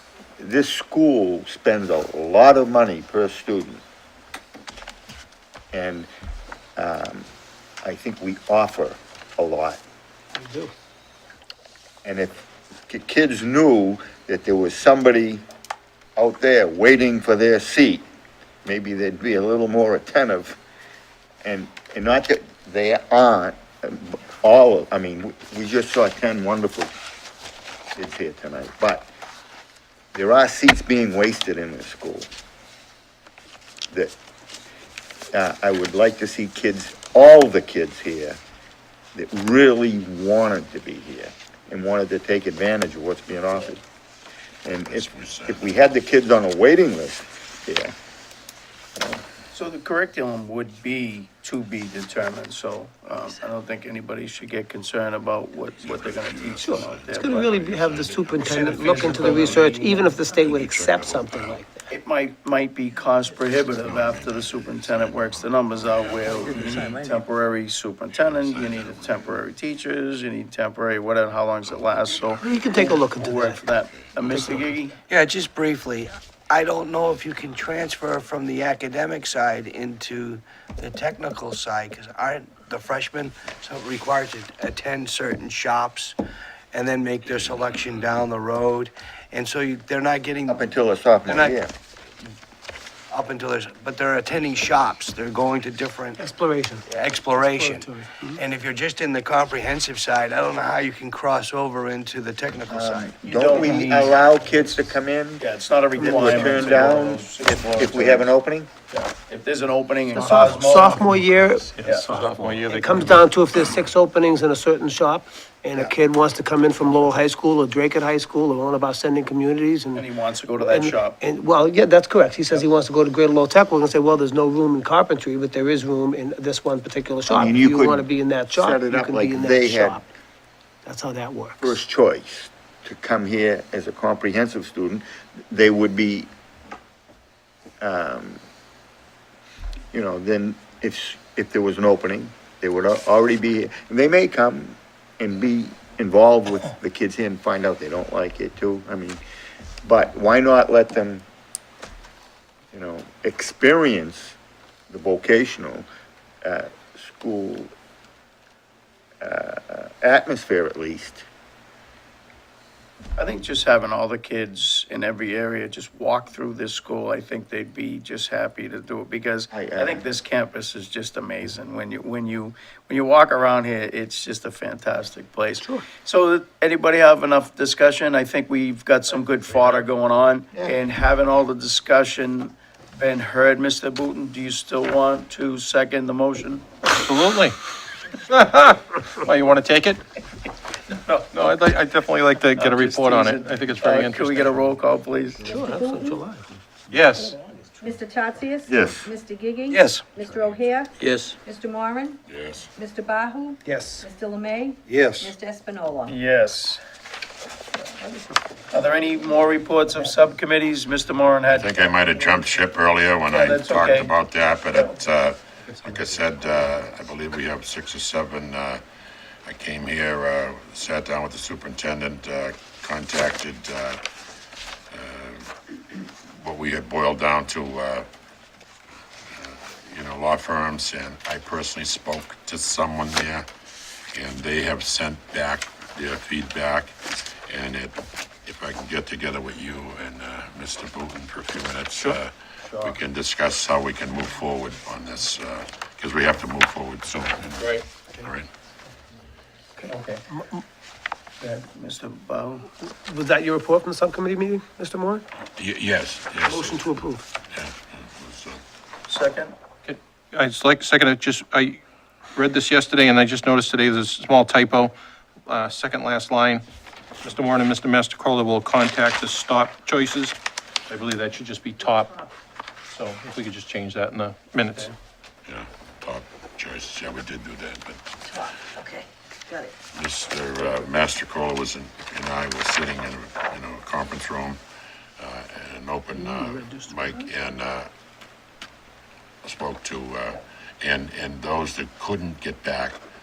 this school spends a lot of money per student. And um, I think we offer a lot. We do. And if ki- kids knew that there was somebody out there waiting for their seat, maybe they'd be a little more attentive. And, and not that they aren't, uh, b- all, of- I mean, w- we just saw ten wonderful kids here tonight, but there are seats being wasted in this school. That, uh, I would like to see kids, all the kids here, that really wanted to be here and wanted to take advantage of what's being offered. And if, if we had the kids on a waiting list, yeah, So the curriculum would be to be determined, so um, I don't think anybody should get concerned about what, what they're gonna teach them out there. It's gonna but really be- have the superintendent look into the research, even if the state would accept something like that. It might, might be cost prohibitive after the superintendent works the numbers out where you need temporary superintendent, you need temporary teachers, you need temporary, whatever, how long does it last, so You can take a look into we'll work that. for that. Uh, Mr. Gigi? Yeah, just briefly, I don't know if you can transfer from the academic side into the technical side, because aren't the freshmen so required to attend certain shops and then make their selection down the road? And so you, they're not getting up until a sophomore And I- year. up until there's, but they're attending shops, they're going to different Exploration. exploration. Exploratory, And if you're just in the comprehensive side, I don't know how you can cross over into the technical Uh, side. Don't we allow kids to come in Yeah, it's not a that were requirement. turned down if, if we have an opening? If there's an opening in The soph- Cosmo. Sophomore year, Sophomore year, they it comes down to if there's six openings in a certain shop, and a kid wants to come in from Lowell High School or Drake at High School, or one of our sending communities, and. And he wants to go to that And- shop. And, well, yeah, that's correct. He says he wants to go to Greater Lowell Tech. We're gonna say, well, there's no room in carpentry, but there is room in this one particular shop. mean, If you you could wanna be in that shop, set it you up can like be in they that had shop. That's how that works. First choice to come here as a comprehensive student, they would be, um, you know, then if, if there was an opening, they would al- already be, here. And they may come and be involved with the kids here and find out they don't like it too, I mean, but why not let them, you know, experience the vocational, uh, school, uh, atmosphere at least? I think just having all the kids in every area just walk through this school, I think they'd be just happy to do it because I, I uh, think this campus is just amazing. When you, when you, when you walk around here, it's just a fantastic place. So anybody have enough discussion? I think we've got some good fodder going on and having all the discussion been heard, Mr. Booton, do you still want to second the motion? Absolutely. Well, you want to take it? No, I'd like, I'd definitely like to get a I'm just report on it. teasing. I think it's Uh, very Can we interesting. get a roll call, please? Yes, Mr. Tatsias? Yes. Mr. Gigi? Yes. Mr. O'Hare? Yes. Mr. Moran? Yes. Mr. Bahu? Yes. Mr. Lemay? Yes. Mm. Mr. Espinola? Yes. Are there any more reports of subcommittees? Mr. Moran I had, think I might have jumped ship earlier when I that's talked okay. about that, but it, uh, like I said, uh, I believe we have six or seven, uh, I came here, uh, sat down with the superintendent, uh, contacted, uh, uh, what we had boiled down to, uh, you know, law firms, and I personally spoke to someone there, and they have sent back their feedback, and it, if I can get together with you and, uh, Mr. Booton for a few minutes, uh, we can discuss how we can move forward on this, uh, because we have to move forward soon. Right. All right. okay. Yeah, Mr. Bow, Was that your report from the subcommittee meeting, Mr. Moore? Y- yes, yes. Motion to approve. Yeah, it was, uh, second? I'd just like, second, I just, I read this yesterday and I just noticed today there's a small typo. Uh, second last line, Mr. Warren and Mr. Mastercola will contact the stop choices. I believe that should just be top. So if we could just change that in the minutes. Yeah, top choice, yeah, we did do that, but Okay, got it. Mr. Mastercola uh, was, in- and I was sitting in a, in a conference room, uh, and an open, uh, mic, and, uh, spoke to, uh, and, and those that couldn't get back